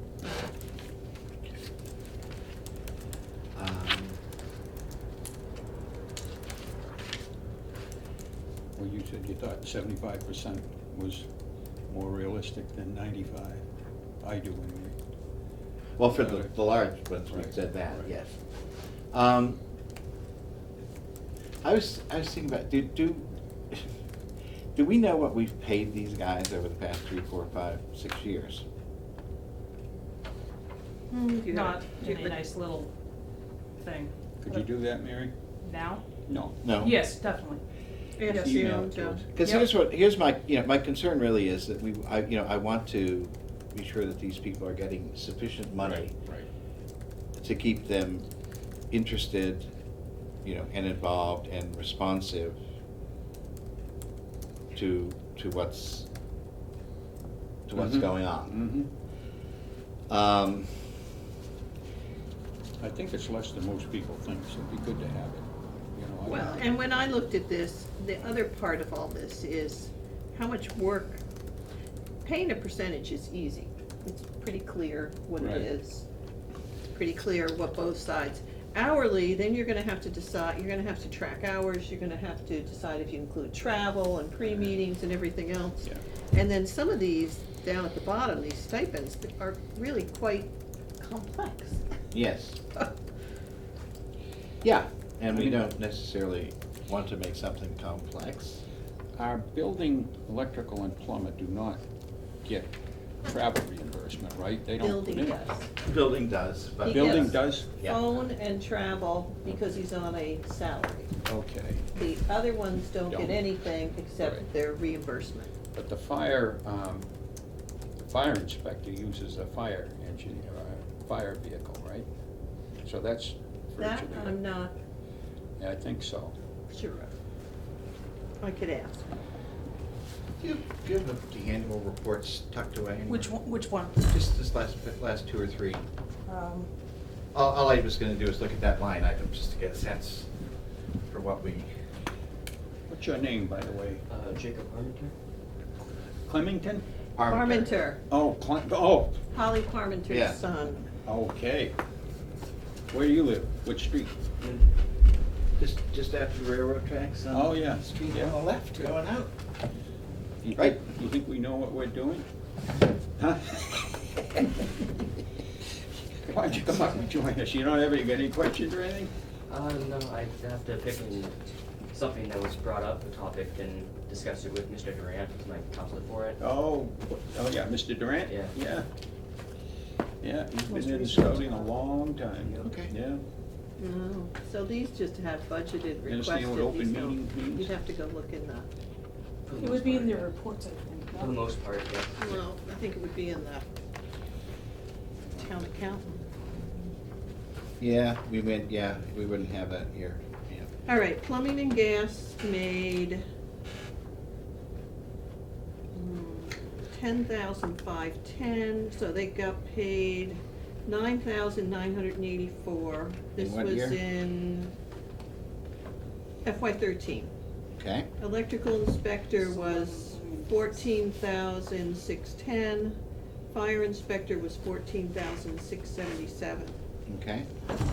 Um, said you thought seventy-five percent was more realistic than ninety-five. I do anyway. Well, for the, the large ones, we Right, said that, right. yes. Um, I was, I was thinking about, do, do, do we know what we've paid these guys over the past three, four, five, six years? Do you have- Mm, Not do you in have a a- nice little thing. Could you do that, Mary? Now? No. No? Yes, definitely. Yes, you Email know, it to Joe. us. Because Yep. here's what, here's my, you know, my concern really is that we, I, you know, I want to be sure that these people are getting sufficient money Right, to keep them interested, you know, and involved and responsive to, to what's, to what's Mhm. going right. on. Mhm. Mm-hmm. Um, I think it's less than most people think, so it'd be good to have it, you know. I- Well, and when I looked at this, the other part of all this is how much work, paying a percentage is easy. It's pretty clear what Right. it is. It's Pretty clear what both sides. Hourly, then you're gonna have to decide, you're gonna have to track hours, you're gonna have to decide if you include travel and pre-meetings and everything else. Yeah. And then some of these, down at the bottom, these stipends are really quite complex. yes, yeah, and we I mean- don't necessarily want to make something complex. Our building, electrical and plumber do not get travel reimbursement, right? They don't put Building, in. yes. Building does, but. He Building Yes. does? Yeah. phone and travel because he's on a salary. Okay. The other ones don't Don't. get anything Right. except their reimbursement. But the fire, um, the fire inspector uses a fire engine, or a fire vehicle, right? So that's for each That um, of them. I'm not Yeah, I think so. sure of. I could ask. Do you, do you have the annual reports tucked away? anywhere? Which one, which one? Just this last, last two or three. Um, All, all I was gonna do is look at that line item, just to get a sense for what we. What's your name, by the way? Uh, Jacob Armenter? Clemington? Parmenter, Oh, Cle, oh, Holly Yeah. Parmenter's son. okay. Where do you live? Which street? Just, just after the railroad tracks? on Oh, yeah. the Street Yeah. on the left, going out. You think- Right. You think we know what we're doing? Huh? Why'd you come up and join us? You don't have any, got any questions or anything? Uh, no, I'd have to pick an- something that was brought up, a topic, and discuss it with Mr. Durant, who's my counselor for it. Oh, oh, yeah, Mr. Durant? Yeah. Yeah. Yeah, he's been in scouting a long time. Okay. Yeah. No, Oh, so these just have budgeted You understand requested. what open These don't- meeting means? You'd have to go look in the, For the It most would be part, in the yeah. reports, I think. For the most part, yes. well, I think it would be in the town accountant. Yeah, we went, yeah, we wouldn't have that here, yeah. All right, plumbing and gas made ten thousand five ten, so they got paid nine thousand nine hundred and eighty-four. This what year? was in FY thirteen. Okay, Electrical inspector was fourteen thousand six ten. Fire inspector was fourteen thousand six seventy-seven. okay.